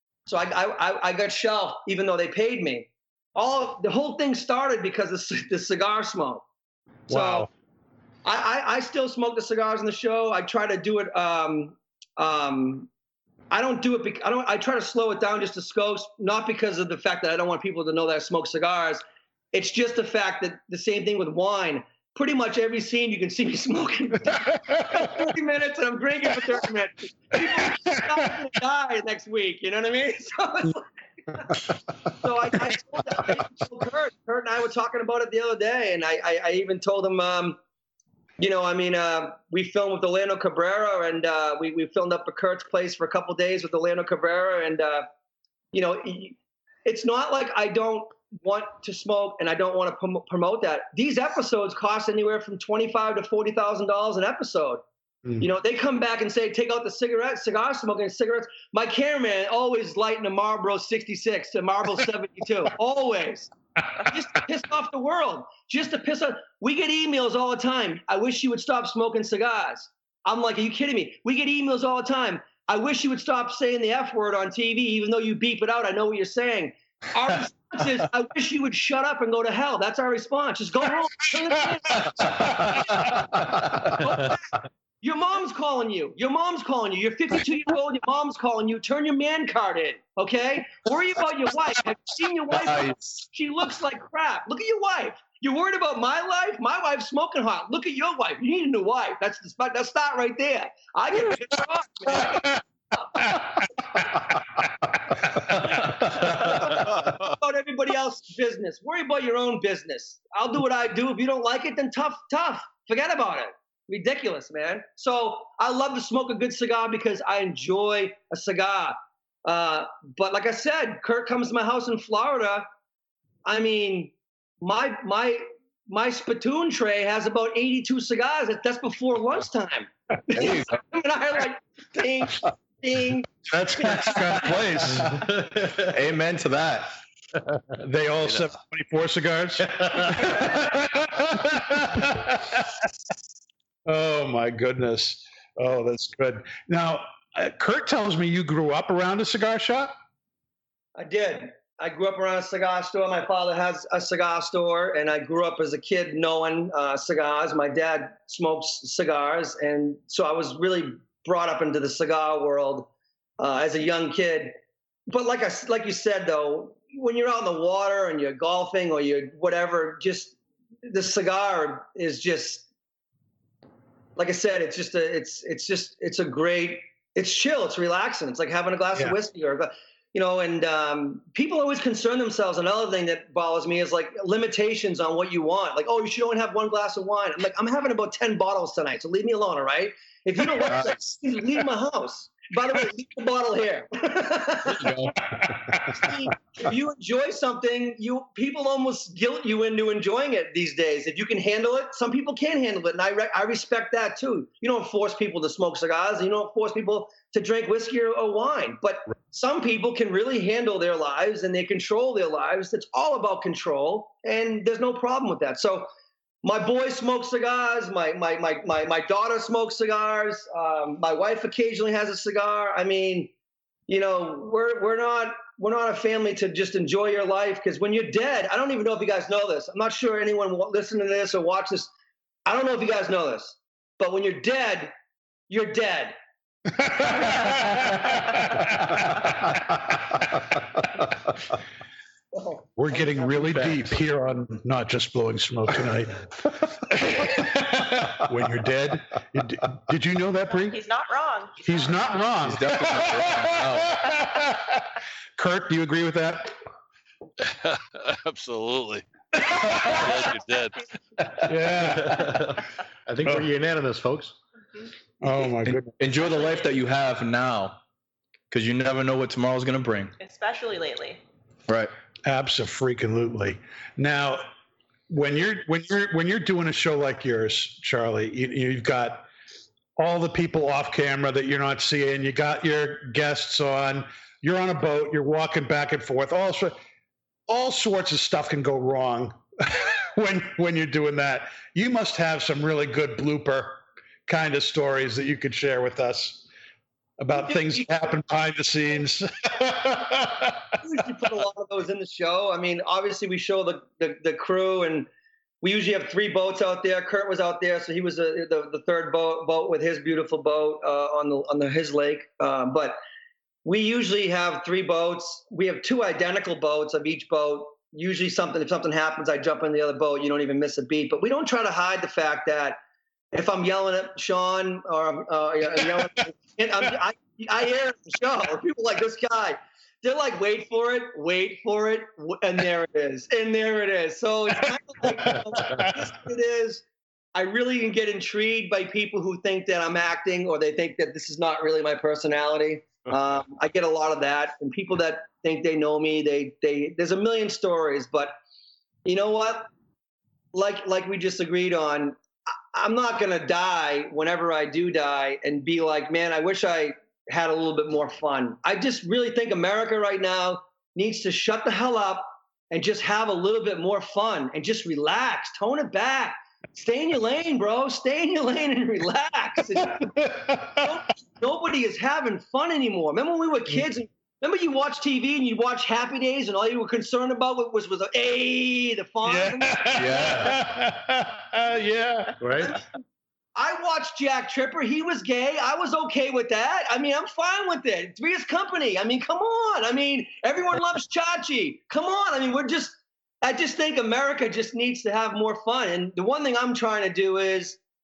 so I I, I- I got shelved even though they paid me. All the whole thing started because of the cigar smoke. So Wow. I, I I still smoke the cigars on the show. I try to do it. Um, um, I don't do it. Bec- I don't. I try to slow it down just to scope, not because of the fact that I don't want people to know that I smoke cigars. It's just the fact that the same thing with wine. Pretty much every scene you can see me smoking for 30 minutes and I'm drinking for 30 minutes. People die next week. You know what I mean? So, it's like, so I, I, told, I told Kurt. Kurt and I were talking about it the other day, and I, I, I even told him, um, you know, I mean, uh, we filmed with Orlando Cabrera, and uh, we we filmed up at Kurt's place for a couple days with Orlando Cabrera, and uh, you know, it's not like I don't want to smoke and I don't want to prom- promote that. These episodes cost anywhere from twenty-five to forty thousand dollars an episode. Mm. You know, they come back and say, take out the cigarette, cigar smoking, cigarettes. My cameraman always lighting a Marlboro 66 to Marlboro 72, always. Just to piss off the world. Just to piss off. We get emails all the time. I wish you would stop smoking cigars. I'm like, are you kidding me? We get emails all the time. I wish you would stop saying the F word on TV, even though you beep it out. I know what you're saying. Our response is, I wish you would shut up and go to hell. That's our response. Just go home. Turn the TV Your mom's calling you. Your mom's calling you. You're 52 years old. Your mom's calling you. Turn your man card in, okay? Worry about your wife. Have you seen your wife? Nice. She looks like crap. Look at your wife. You're worried about my life? My wife's smoking hot. Look at your wife. You need a new wife. That's the spot. Let's start right there. I get pissed off. about everybody else's business. Worry about your own business. I'll do what I do. If you don't like it, then tough, tough. Forget about it. Ridiculous, man. So I love to smoke a good cigar because I enjoy a cigar. Uh, but like I said, Kurt comes to my house in Florida. I mean, my my my spittoon tray has about 82 cigars. That's before lunchtime. There you go. and I like ding, ding. That's that's got place. Amen to that. They all 724 cigars. oh my goodness. Oh, that's good. Now, uh, Kurt tells me you grew up around a cigar shop. I did. I grew up around a cigar store. My father has a cigar store, and I grew up as a kid knowing uh, cigars. My dad smokes cigars, and so I was really brought up into the cigar world uh, as a young kid. But like I like you said though, when you're out in the water and you're golfing or you're whatever, just the cigar is just like I said. It's just a it's it's just it's a great. It's chill. It's relaxing. It's like having a glass Yeah. of whiskey or you know, and um, people always concern themselves. Another thing that bothers me is like limitations on what you want. Like, oh, you should only have one glass of wine. I'm like, I'm having about 10 bottles tonight, so leave me alone, all right? If you don't want that, leave my house. By the way, leave the bottle here. if you enjoy something, you people almost guilt you into enjoying it these days. If you can handle it, some people can't handle it, and I re- I respect that too. You don't force people to smoke cigars, you don't force people to drink whiskey or, or wine. But some people can really handle their lives and they control their lives. It's all about control, and there's no problem with that. So. My boy smokes cigars. My my my my, my daughter smokes cigars. Um, my wife occasionally has a cigar. I mean, you know, we're we're not we're not a family to just enjoy your life because when you're dead, I don't even know if you guys know this. I'm not sure anyone wa- listen to this or watch this. I don't know if you guys know this, but when you're dead, you're dead. We're getting really deep here on not just blowing smoke tonight. when you're dead, did, did you know that, Bree? He's not wrong. He's not wrong. He's definitely not wrong. Kurt, do you agree with that? Absolutely. Dead, you're dead. Yeah. I think we're unanimous, folks. Oh my En- goodness. Enjoy the life that you have now, because you never know what tomorrow's gonna bring. Especially lately. Right. Absolutely. Now, when you're when you're when you're doing a show like yours, Charlie, you, you've got all the people off camera that you're not seeing. You got your guests on. You're on a boat. You're walking back and forth. All sor- all sorts of stuff can go wrong when when you're doing that. You must have some really good blooper kind of stories that you could share with us about things that happen behind the scenes. we usually put a lot of those in the show. I mean, obviously we show the, the, the crew and we usually have three boats out there. Kurt was out there, so he was uh the, the third boat, boat with his beautiful boat uh, on the on the his lake. Uh, but we usually have three boats. We have two identical boats of each boat. Usually, something if something happens, I jump in the other boat. You don't even miss a beat. But we don't try to hide the fact that if I'm yelling at Sean or I'm uh, yelling, and I'm, I I hear it the show. Or people like this guy they're like, wait for it, wait for it, and there it is, and there it is. So it's kind of like, you know, it is. I really can get intrigued by people who think that I'm acting, or they think that this is not really my personality. Um, I get a lot of that, and people that think they know me, they they there's a million stories, but you know what? Like like we just agreed on, I'm not gonna die whenever I do die and be like, man, I wish I had a little bit more fun. I just really think America right now needs to shut the hell up and just have a little bit more fun and just relax, tone it back. Stay in your lane, bro. Stay in your lane and relax. Nobody is having fun anymore. Remember when we were kids and remember you watch TV and you watch Happy Days and all you were concerned about was was the hey, the fun. yeah. yeah. yeah, Right? I watched Jack Tripper. He was gay. I was okay with that. I mean, I'm fine with it. Three's company. I mean, come on. I mean, everyone loves Chachi. Come on. I mean, we're just, I just think America just needs to have more fun. And the one thing I'm trying to do is,